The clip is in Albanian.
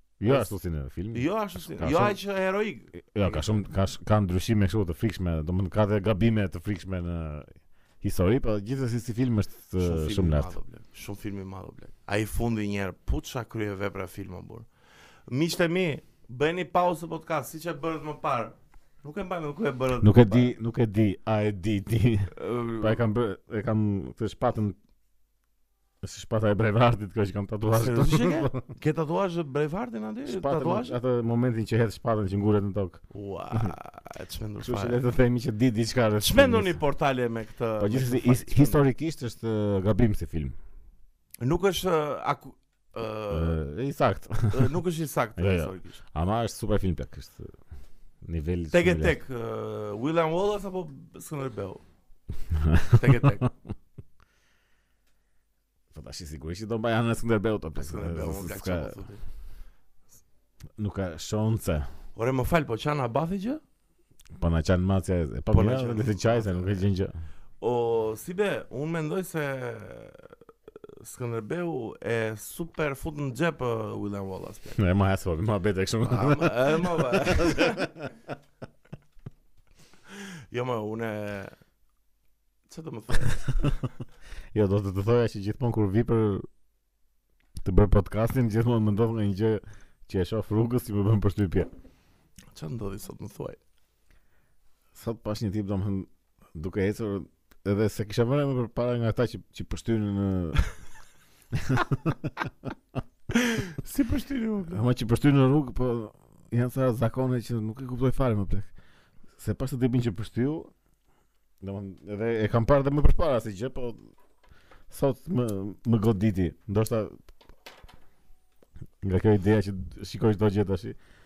Jo ashtu si në film. po, Jo ashtu si. Ka Jo shumë- aq heroik. Jo, ka shumë ka sh- ka ndryshime kështu të frikshme, domethënë ka dhe gabime të frikshme në histori, po gjithsesi si film është uh, Shumë shumë film i lart. madh, o blek. Shumë film i madh, o blek. Ai fundi një herë puça krye vepra filma burr. Miqtë e mi, bëni pauzë podcast siç e bërët më parë. Nuk e mbaj më ku e bërët. Nuk e më di, nuk e di, a e di ti. parë. Po e kam bë, e kam këtë shpatën si shpata e Brevardit, kjo që kam tatuazh Seriozisht e këtu. ke? Ke tatuazh Braveheartin aty? Tatuazh? Shpatën atë momentin që hedh shpatën që ngulet në tokë. Ua, e çmendur Kështu që le fare. të themi që di diçka rreth. Çmendoni filmit. portale me këtë. Po me gjithsesi këtë fakt, his- çmendur. historikisht është uh, gabim si film. nuk është uh, aku, ë, Ë, Eh, i sakt. ë, nuk është i saktë Jo, jo. historikisht. Ama është super film plak, është nivel Tek e shumë i tek ë, William Wallace apo Skënder Beu. Tek e tek. lartë. Po tash i sigurisht që do mbaj anë Skënderbeu ta plak. Skënder Beu më plak S'ka- çfarë po thotë. Nuk ka shonce. Ore më fal, po çana bathi gjë? Po na çan macja e pa Po po na na qanë- le të çajse nuk e gjen gjë. O, si be, unë mendoj se Skënderbeu e super fut në xhep ë, William Wallace. plak. E ma hasol, ma bete kështu. Am, e, ma ba. Jo më unë Çfarë do më thë? Jo, do të të thoja që gjithmonë kur vi për të bërë podcastin, gjithmonë më ndodh nga një gjë që e shoh rrugës që më bën përshtypje. Çfarë ndodhi sot më thuaj? Sot pash një tip domethënë duke ecur edhe se kisha vënë më përpara nga ata që që përshtynin në Si përshtyni u? ama që përshtynin në rrugë, po janë sa zakone që nuk e kuptoj fare më plek. Se pas të tipin që përshtiu, domethënë edhe e kam parë edhe më përpara si gjë, po sot më më goditi. Ndoshta nga kjo ideja që shikoj çdo gjë tash.